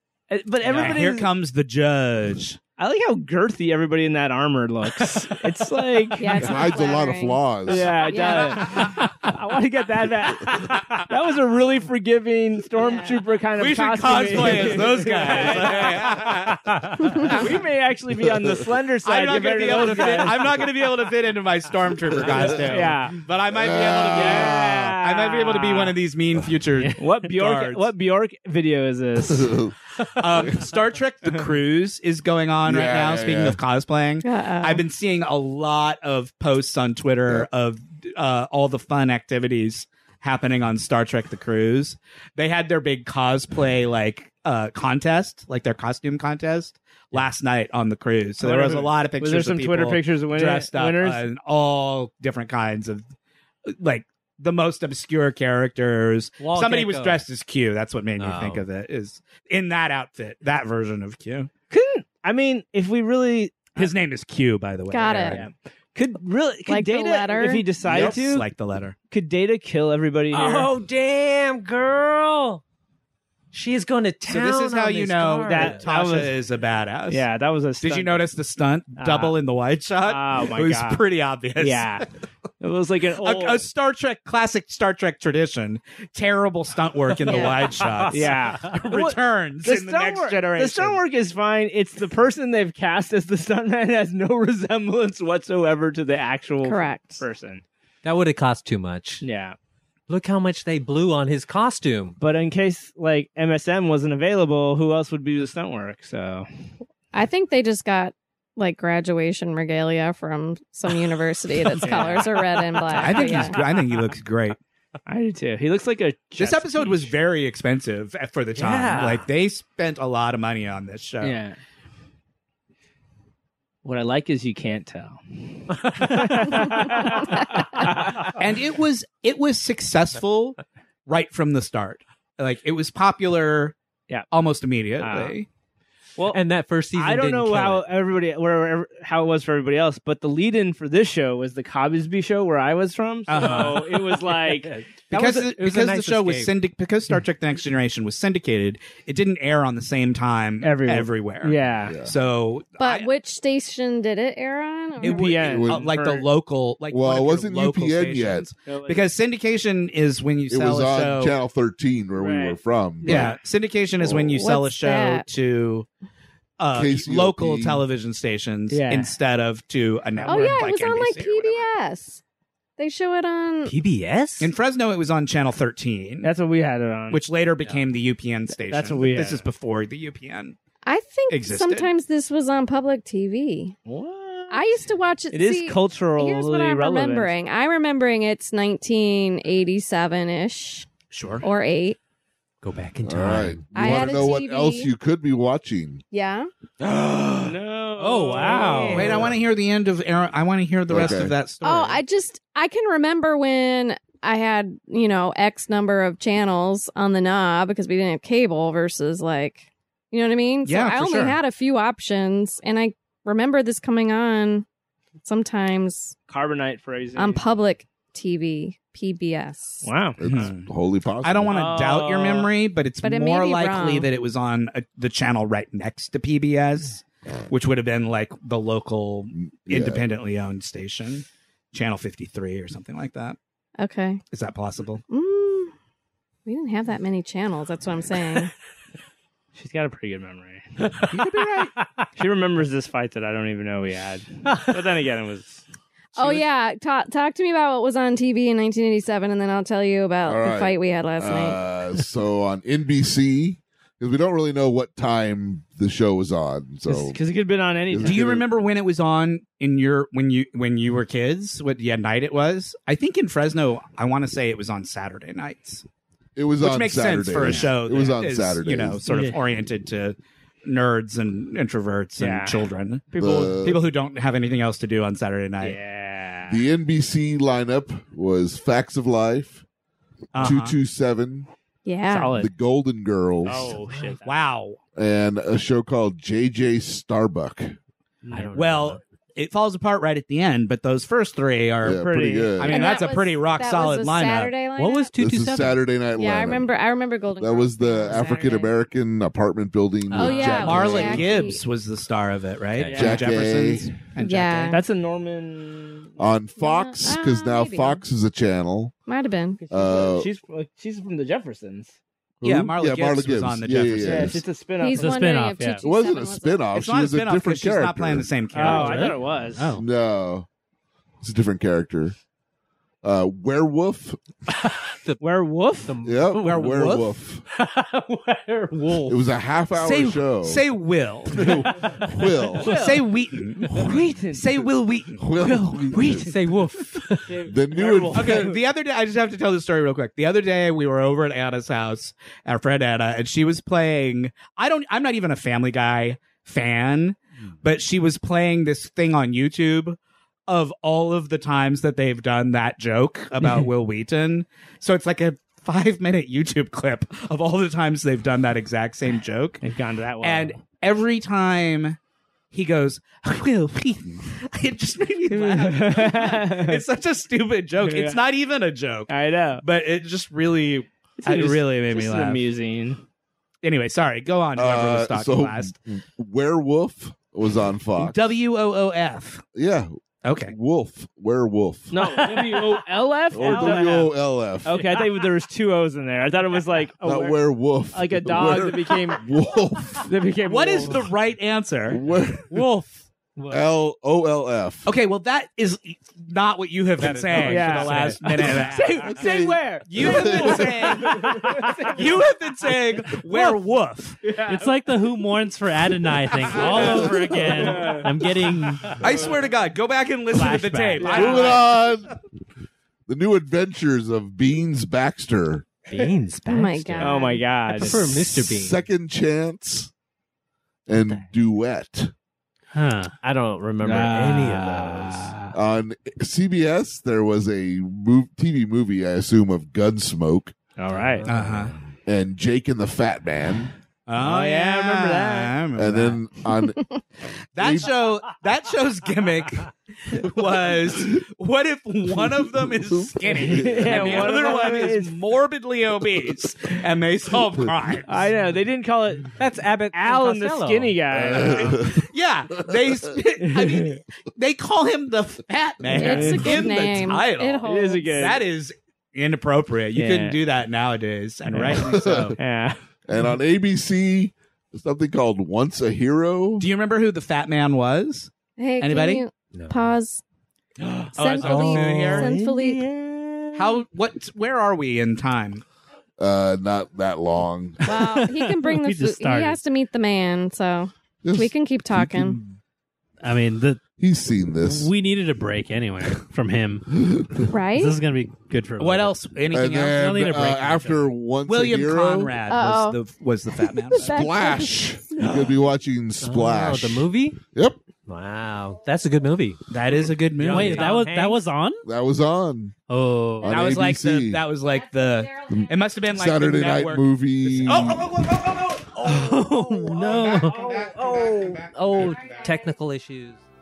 Uh, But everybody, here comes the judge. I like how girthy everybody in that armor looks. it's like, Yeah, it's not Hides a lot of flattering. flaws. yeah, I Yeah. doubt it. I want to get that back. that was a really forgiving stormtrooper kind of. We should costume. cosplay as those guys. we may actually be on the slender side. I'm not going compared to be able to those fit. guys. I'm not going to be able to fit into my stormtrooper costume. Yeah. but I might be able to. Be, Yeah. I might be able to be one of these mean future. What Bjork? Guards. What Bjork video is this? Yeah. Um, Star Trek: The Cruise is going on Yeah, right now. yeah, Speaking yeah. of cosplaying, Uh-oh. I've been seeing a lot of posts on Twitter of uh, all the fun activities happening on Star Trek: The Cruise. They had their big cosplay like uh, contest, like their costume contest last night on the cruise. So there was a lot of pictures. Was there some of Twitter people pictures of winning, dressed up uh, winners? in all different kinds of like the most obscure characters. Wall Somebody was gecko. dressed as Q. That's what made me Oh. think of it. Is in that outfit, that version of Q. Couldn't I mean if we really His name is Q, by the way. Got Aaron. it. could really could Like the data letter? if he Yep. decided to like the letter. could data kill everybody here? Oh damn, girl! She is going to So town. this is how on you this know card. that That Tasha was- is a badass. yeah, that was a. Did you stunt. notice the stunt Ah. double in the wide shot? Oh my it was god! pretty obvious. yeah, Oh. it was like an A, old. a Star Trek classic Star Trek tradition. Terrible stunt work in the Yeah. wide shots. yeah, Returns The in the next work, generation. The stunt work is fine. It's the person they've cast as the stuntman has no resemblance whatsoever to the actual Correct. person. that would have cost too much. Yeah. Look how much they blew on his costume. But in case like MSM wasn't available, who else would do the stunt work? So I think they just got like graduation regalia from some university that's colors are red and black. I think yeah. he's. I think he looks great. I do too. He looks like a. This chess episode was piece. very expensive at- for the time. Yeah. Like they spent a lot of money on this show. Yeah. What I like is you can't tell. and it was it was successful right from the start. Like it was popular, Yeah. almost immediately. well, And that first season, I don't didn't know kill how it. everybody where how it was for everybody else, but the lead-in for this show was the Cosby Show where I was from. Uh, So Uh-huh. it was like That because was a- Hmm. the- it was a because the nice show was escape. syndic because Star Trek: The Next Generation was syndicated, it didn't air on the same time Everywhere. everywhere. yeah, Yeah. So, But I- which station did it air on? or- it would, UPN uh, like the for- local, like Well, one it of your wasn't local UPN yet. stations. because syndication is when you it sell was a on show. channel 13 where we Right. were from but Yeah, syndication is when you sell a What's show that? to uh, KCOP. local television stations Yeah. instead of to a network. oh yeah, like it was on like NBC or whatever. PBS. They show it on. PBS. In Fresno, it was on Channel 13, that's what we had it on. which later became the UPN station. That's what we This had. is before the UPN. I think Existed. sometimes this was on public TV. what? I used to watch it. it is see, culturally Here's what I'm relevant. remembering. I'm remembering it's 1987 ish Sure. or eight. Go back in all right time. you I want had to a know what TV. else you could be watching Yeah. No. Oh, wow. Wait, I want to hear the end of. Aaron, I want to hear the rest Okay. of that story. Oh, I just I can remember when I had, you know, X number of channels on the knob because we didn't have cable versus like you know what I mean? Yeah, so I for only sure. had a few options and I remember this coming on sometimes Carbonite phrasing. on public TV, PBS. wow. it's Hmm. wholly possible I don't want to Uh, doubt your memory, but it's but it may more be likely wrong. that it was on a, the channel right next to PBS, which would have been like the local Mm, Yeah. independently owned station, Channel 53 or something like that. Okay. Is that possible? Mm, we didn't have that many channels, that's what I'm saying. She's got a pretty good memory. she remembers this fight that I don't even know we had. But then again, it was oh was- yeah, talk talk to me about what was on TV in 1987 and then I'll tell you about All right. the fight we had last night. uh, so on nbc because we don't really know what time the show was on so because it could have been on any. Is Do you Consider- remember when it was on in your when you when you were kids? What yeah night it was? I think in Fresno, I want to say it was on Saturday nights, it was which on makes Saturdays. sense for a show. it was that on is, saturday you know, sort of Yeah. oriented to nerds and introverts and Yeah. children, People. The- people who don't have anything else to do on Saturday night. yeah. the nbc lineup was facts of life Uh-huh. 227 Yeah. the Solid. golden girls Oh shit. Wow. and a show called jj starbuck I don't Well, it falls apart right at the end, but those first three are. yeah, pretty pretty- good I mean, And that's that a pretty was- rock that solid was a lineup. Saturday lineup. what was two this two is seven? saturday night Yeah, I lineup. remember. I remember Golden. That Girls was being the on African Saturday. American apartment building. Oh, with yeah, Jack Marla Lane. Jackie. Gibbs was the star of it, right? Yeah. From Jackie. Jefferson's and Yeah. Jackie. That's a Norman. on Fox Yeah, because uh, now maybe. Fox is a channel. Might have been. She's, Uh, she's she's from the Jeffersons. Yeah, Who? Marla Gibbs was on the yeah, yeah, Jeffersons. yeah. Yeah, it's just a spin off. He's a wondering spin-off, if yeah. 227 It wasn't a was spinoff. It's Oh, She not a was a spin-off different because she's character. not playing the same Oh, character. I thought it was. Oh. No, it's a different character. uh, werewolf. Werewolf? Yep, Werewolf? It Werewolf. was a half hour say, show. say Will. Will. say Wheaton. Wheaton. Say Will Wheaton. Will. Wait, say wolf. The new. Werewolf. Okay, the other day, I just have to tell this story real quick. The other day, we were over at Anna's house, our friend Anna, and she was playing. I don't, I'm not even a Family Guy fan, Hmm. but she was playing this thing on YouTube of all of the times that they've done that joke about Will Wheaton. So it's like a five minute YouTube clip of all the times they've done that exact same joke. They've gone to that one. And every time he goes, Will Wheaton, it just made me laugh. it's such a stupid joke. It's Yeah. not even a joke, I know. but it just really, It's it just- really made This me is laugh. amusing. Anyway, sorry. Go on. Whoever was Uh, talking so, last. werewolf was on Fox. W O O F. yeah, Okay. wolf, werewolf. No, W O L F. Or W O L F. Okay, I thought there was two O's in there. I thought it was like a Not were- werewolf. like a dog that became Wolf. that became. What a is the wolf. right answer? Were- Wolf. L O L F. Okay, well, that is not what you have been saying for Yeah. the last minute. and a Say, half. say where? You have been saying, you have been saying werewolf. It's like the who mourns for Adonai thing all over again. I'm getting I swear to God, go back and listen to the Flashback. tape. I- Moving on. The new adventures of Beans Baxter. Beans. Oh my Baxter. God. Oh my god! prefer Mr. Bean. Second Chance and Duet Huh. I don't remember any of those. on CBS. There was a mov- TV movie, I assume, of Gunsmoke All right. Uh-huh. and Jake and the Fat Man, Oh yeah, I remember that. I Oh, remember and then on that show that show's gimmick was what if one of them is skinny Yeah, and the one of other them one is morbidly obese and they solve crimes. I know they didn't call it. That's Abbott. Alan the Costello. skinny guy. yeah, they. sp- I mean, they call him the fat man. It's a good in name. The title. It holds. a good- That is inappropriate. You Yeah. couldn't do that nowadays, and rightly so. yeah. and on ABC something called Once a Hero. Do you remember who the fat man was? Hey, Anybody? Can No. you pause. oh, Send Philippe. Send Philippe. How? What? Where are we in time? Uh, not that long. Wow, he can bring the We food. just He started. has to meet the man, so Just- we can keep talking. I mean, the, He's seen this. we needed a break anyway from him. Right? This is gonna be good for a What little else? and Anything else? I'll then need a uh, break on after Once William a Hero, Conrad Uh-oh. was the was the fat man. Splash. You're gonna be watching Splash. Oh, the movie? Yep, Wow. That's a good movie. that is a good movie. bit. Wait, that was that was on? that was on. Oh, On that was like the ABC. that was like the it must have been like Saturday the night network. movie. Oh, oh, oh, oh, oh, oh, oh. no. Oh, oh, technical issues.